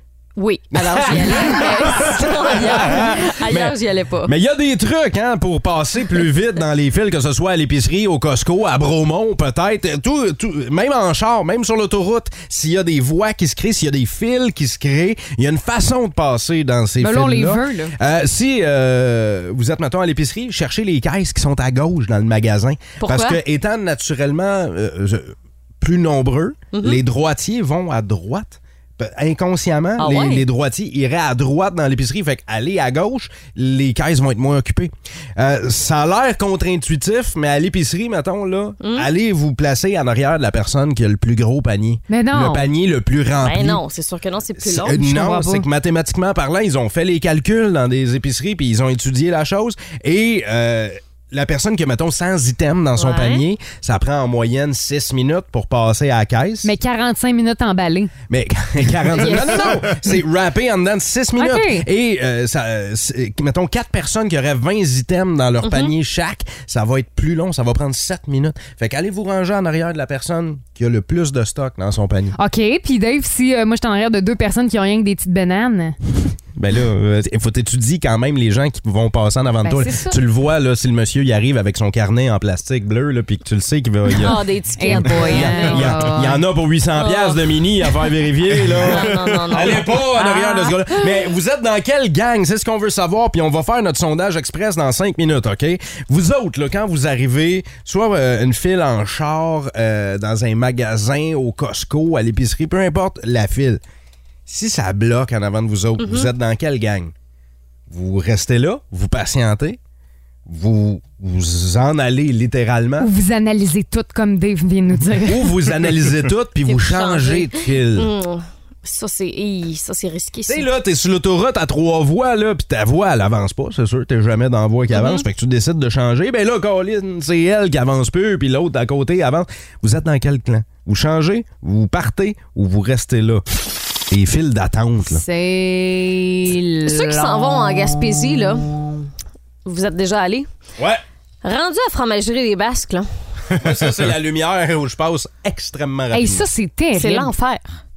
Oui. Alors, j'y allais. mais sinon, ailleurs, ailleurs, Mais- j'y allais pas. Mais il y a des trucs hein, pour passer plus vite dans les files, que ce soit à l'épicerie, au Costco, à Bromont, peut-être. Tout, tout- même en char, même sur l'autoroute, s'il y a des voies qui se créent, s'il y a des fils qui se créent, il y a une façon de passer dans ces Mais files là, on les veut, là. Euh, si euh, vous êtes, mettons, à l'épicerie, cherchez les caisses qui sont à gauche dans le magasin. Pourquoi? Parce que, étant naturellement euh, je- plus nombreux, Mm-hmm. les droitiers vont à droite. Pe- Inconsciemment, Ah les, ouais? les droitiers iraient à droite dans l'épicerie. Fait qu'aller à gauche, les caisses vont être moins occupées. Euh, ça a l'air contre-intuitif, mais à l'épicerie, mettons, là, allez vous placer en arrière de la personne qui a le plus gros panier. Mais non. Le panier le plus rempli. Ben non, c'est sûr que non, c'est plus long. C'est- euh, je non, comprends c'est pas. que mathématiquement parlant, ils ont fait les calculs dans des épiceries puis ils ont étudié la chose et euh, la personne qui a, mettons, 100 items dans son Ouais. panier, ça prend en moyenne 6 minutes pour passer à la caisse. Mais 45 minutes emballées. Mais 40 Non, non, non! C'est rappé en dedans de 6 minutes. Ok. Et, euh, ça, euh, c'est- mettons, 4 personnes qui auraient 20 items dans leur panier chaque, ça va être plus long, ça va prendre 7 minutes. Fait qu'allez vous ranger en arrière de la personne qui a le plus de stock dans son panier. OK, puis Dave, si euh, moi je suis en arrière de deux personnes qui ont rien que des petites bananes. Ben là, euh, il faut t'étudier quand même les gens qui vont passer en avant de Ben, toi. c'est ça. Tu le vois, là, si le monsieur il arrive avec son carnet en plastique bleu, là, puis que tu le sais qu'il va. il y a- Ah, des tickets. hein. Il y, a- il y a- il y en a pour 800 pièces de mini à faire vérifier là. Oh. Non, non, Ah. non, non. Allez pas en arrière de ce gars-là. Mais vous êtes dans quelle gang C'est ce qu'on veut savoir puis on va faire notre sondage express dans 5 minutes, OK Vous autres là, quand vous arrivez, soit euh, une file en char euh, dans un magasin au Costco, à l'épicerie, peu importe la file. Si ça bloque en avant de vous autres, Mhm. vous êtes dans quelle gang Vous restez là, vous patientez, vous vous en allez littéralement Ou vous analysez tout comme Dave vient de nous dire. ou vous analysez tout puis vous changez de Mm. fil. Hum, Ça, c'est hi, ça, c'est risqué. Tu ça. sais, là, t'es sur l'autoroute à trois voies, là, puis ta voie, elle avance pas, c'est sûr, t'es jamais dans la voie qui Mm-hmm. avance, fait que tu décides de changer. Ben là, Colin, c'est elle qui avance plus, puis l'autre à côté avance. Vous êtes dans quel clan? Vous changez, vous partez ou vous restez là? Les files d'attente, là. C'est. Ceux qui s'en vont en Gaspésie, là, vous êtes déjà allés? Ouais. Rendu à Fromagerie des Basques, là, ça, c'est la lumière où je passe extrêmement rapidement. Hey, ça, c'est terrible. c'est l'enfer.